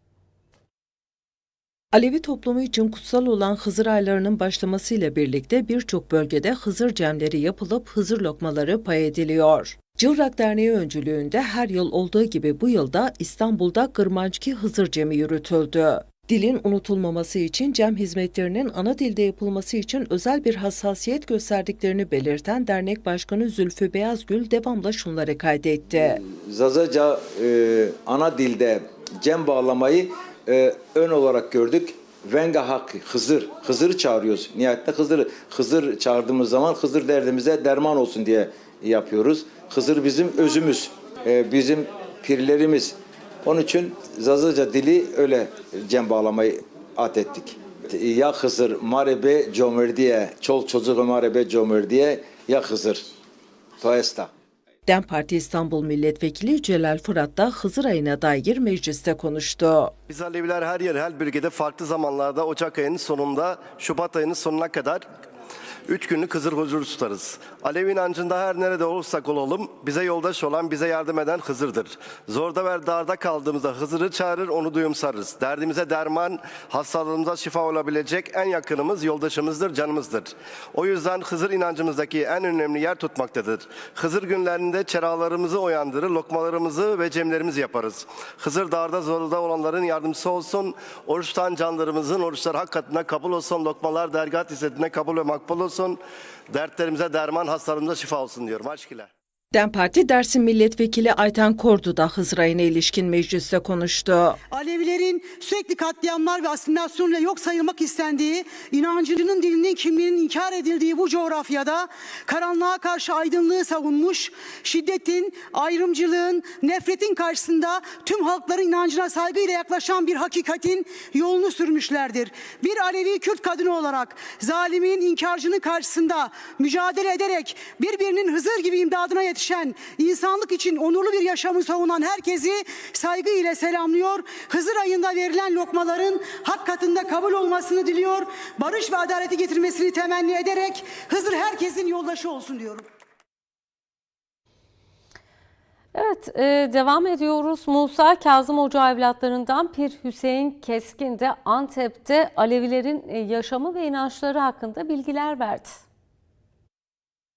Alevi toplumu için kutsal olan Hızır aylarının başlamasıyla birlikte birçok bölgede Hızır cemleri yapılıp Hızır lokmaları pay ediliyor. Cılrak Derneği öncülüğünde her yıl olduğu gibi bu yılda İstanbul'da Gırmançki Hızır Cemi yürütüldü. Dilin unutulmaması için cem hizmetlerinin ana dilde yapılması için özel bir hassasiyet gösterdiklerini belirten dernek başkanı Zülfü Beyazgül devamla şunları kaydetti. Zazaca e, ana dilde cem bağlamayı e, ön olarak gördük. Venga hak Hızır. Hızır'ı çağırıyoruz. Nihayetinde Hızır Hızır çağırdığımız zaman Hızır derdimize derman olsun diye yapıyoruz. Hızır bizim özümüz. e, bizim pirlerimiz. Onun için Zazaca dili öyle cem bağlamayı at ettik. Ya Hızır marebe comer diye, çol çocuğu marebe comer diye ya Hızır. Toesta. DEM Parti İstanbul Milletvekili Celal Fırat da Hızır ayına dair mecliste konuştu. Biz Aleviler her yer, her bölgede farklı zamanlarda Ocak ayının sonunda, Şubat ayının sonuna kadar üç günlük Hızır huzuru tutarız. Alevi inancında her nerede olursak olalım, bize yoldaş olan, bize yardım eden Hızır'dır. Zorda ve darda kaldığımızda Hızır'ı çağırır, onu duyumsarız. Derdimize derman, hastalığımıza şifa olabilecek en yakınımız, yoldaşımızdır, canımızdır. O yüzden Hızır inancımızdaki en önemli yer tutmaktadır. Hızır günlerinde çeralarımızı uyandırır, lokmalarımızı ve cemlerimizi yaparız. Hızır darda zorda olanların yardımcısı olsun, oruçtan canlarımızın oruçları hak katına kabul olsun, lokmalar dergah hizmetine kabul ve makbul olsun. Dertlerimize derman, hastalarımıza şifa olsun diyorum. Aşkıyla. DEM Parti Dersim Milletvekili Ayten Kordu da Hızır ayına ilişkin mecliste konuştu. Alevilerin sürekli katliamlar ve asimilasyonla yok sayılmak istendiği, inancının dilinin kimliğinin inkar edildiği bu coğrafyada karanlığa karşı aydınlığı savunmuş, şiddetin, ayrımcılığın, nefretin karşısında tüm halkların inancına saygıyla yaklaşan bir hakikatin yolunu sürmüşlerdir. Bir Alevi Kürt kadını olarak zalimin, inkarcının karşısında mücadele ederek birbirinin Hızır gibi imdadına yetişen, insanlık için onurlu bir yaşamı savunan herkesi saygıyla selamlıyor. Hızır ayında verilen lokmaların hak katında kabul olmasını diliyor. Barış ve adaleti getirmesini temenni ederek Hızır herkesin yoldaşı olsun diyorum. Evet, e, devam ediyoruz. Musa Kazım Hoca evlatlarından Pir Hüseyin Keskin de Antep'te Alevilerin e, yaşamı ve inançları hakkında bilgiler verdi.